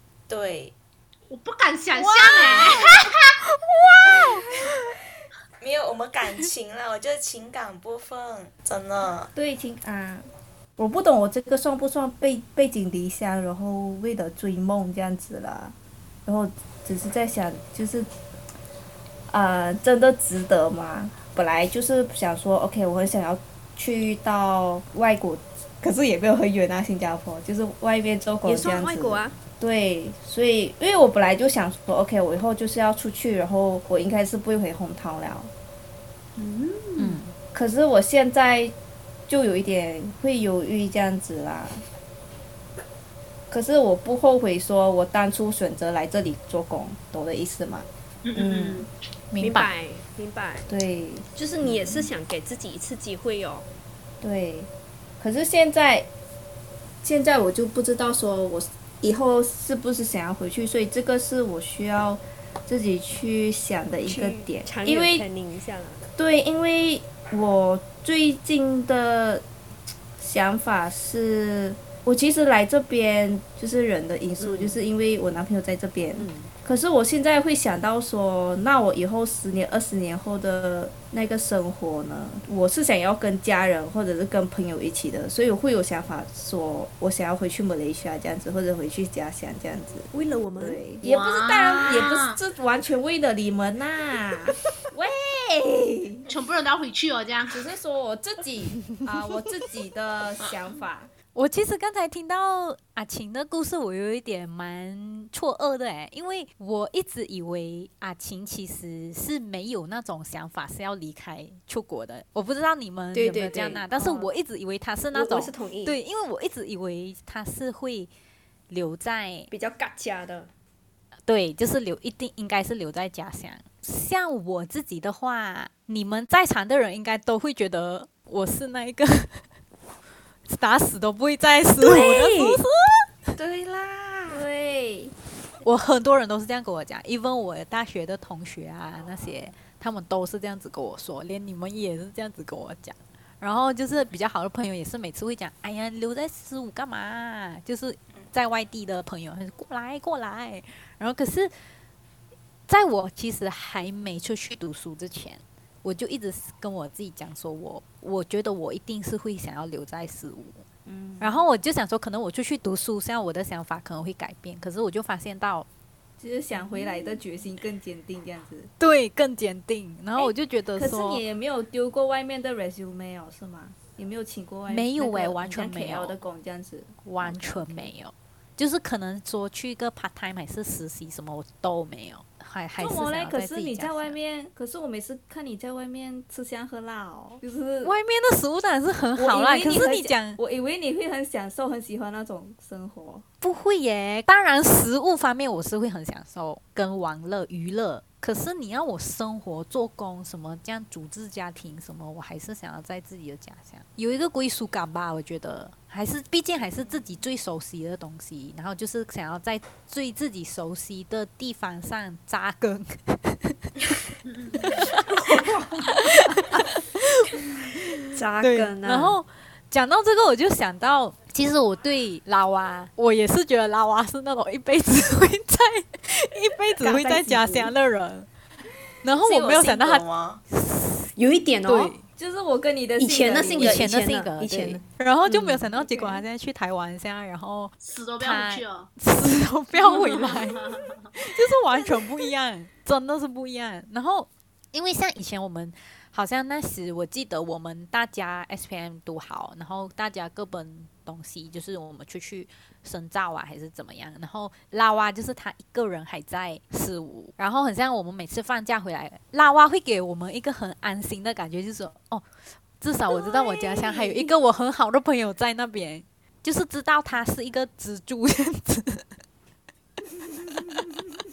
对，我不敢想象哎，哇，没有我们感情了，我觉得情感部分真的。对情啊，我不懂我这个算不算背背井离乡，然后为了追梦这样子啦，然后只是在想就是。呃，真的值得吗？本来就是想说，OK，我很想要去到外国，可是也没有很远啊，新加坡就是外面做工这样子。也算外国啊。对，所以因为我本来就想说，OK，我以后就是要出去，然后我应该是不会回 hometown 了。嗯。嗯。可是我现在就有一点会犹豫这样子啦。可是我不后悔，说我当初选择来这里做工，懂我的意思吗？嗯。嗯明白，明白。对，就是你也是想给自己一次机会哦。对，可是现在，现在我就不知道说我以后是不是想要回去，所以这个是我需要自己去想的一个点。因为对，因为我最近的想法是，我其实来这边就是人的因素，嗯、就是因为我男朋友在这边。嗯可是我现在会想到说，那我以后十年、二十年后的那个生活呢？我是想要跟家人或者是跟朋友一起的，所以我会有想法说，我想要回去马来西亚这样子，或者回去家乡这样子。为了我们？对，也不是，当然也不是，这完全为了你们呐、啊。喂，全部人都要回去哦，这样。只是说我自己啊、呃，我自己的想法。我其实刚才听到阿晴的故事，我有一点蛮错愕的诶，因为我一直以为阿晴其实是没有那种想法是要离开出国的。我不知道你们有没有这样那，但是我一直以为他是那种，对，因为我一直以为他是会留在比较嘎家的，对，就是留一定应该是留在家乡。像我自己的话，你们在场的人应该都会觉得我是那一个。打死都不会再是我的，是不是？对啦，对。我很多人都是这样跟我讲，even 我大学的同学啊，那些他们都是这样子跟我说，连你们也是这样子跟我讲。然后就是比较好的朋友，也是每次会讲：“哎呀，留在十五干嘛？”就是在外地的朋友，过来过来。然后可是，在我其实还没出去读书之前。我就一直跟我自己讲说我，我我觉得我一定是会想要留在十五，嗯，然后我就想说，可能我出去读书，现在我的想法可能会改变，可是我就发现到，其实想回来的决心更坚定，这样子，对，更坚定。然后我就觉得说，可是你也没有丢过外面的 resume 哦，是吗？也没有请过外面没有哎，完全没有的工这样子，完全没有，就是可能说去一个 part time 还是实习什么，我都没有。还还是做么嘞？可是你在外面，可是我每次看你在外面吃香喝辣哦，就是外面的食物当然是很好啦，可是你讲我以为你会很享受、很喜欢那种生活。不会耶。当然，食物方面我是会很享受跟玩乐娱乐。可是你要我生活、做工什么这样组织家庭什么，我还是想要在自己的家乡有一个归属感吧。我觉得还是，毕竟还是自己最熟悉的东西，然后就是想要在最自己熟悉的地方上扎根。对，扎根啊。然后讲到这个，我就想到，其实我对拉娃，我也是觉得拉娃是那种一辈子会在一 辈子会在家乡的人。然后我没有想到他，吗？有一点哦对，就是我跟你的以前的性格，以前的性格，以前的，然后就没有想到，结果他现在去台湾，现在然后死都不要回去哦。死都不要回来，就是完全不一样，真的是不一样。然后因为像以前我们。好像那时我记得我们大家 SPM 读好，然后大家各奔东西，就是我们出去深造啊，还是怎么样。然后拉娃就是他一个人还在四五，然后很像我们每次放假回来，拉娃会给我们一个很安心的感觉，就是说哦，至少我知道我家乡还有一个我很好的朋友在那边，就是知道他是一个支柱这样子，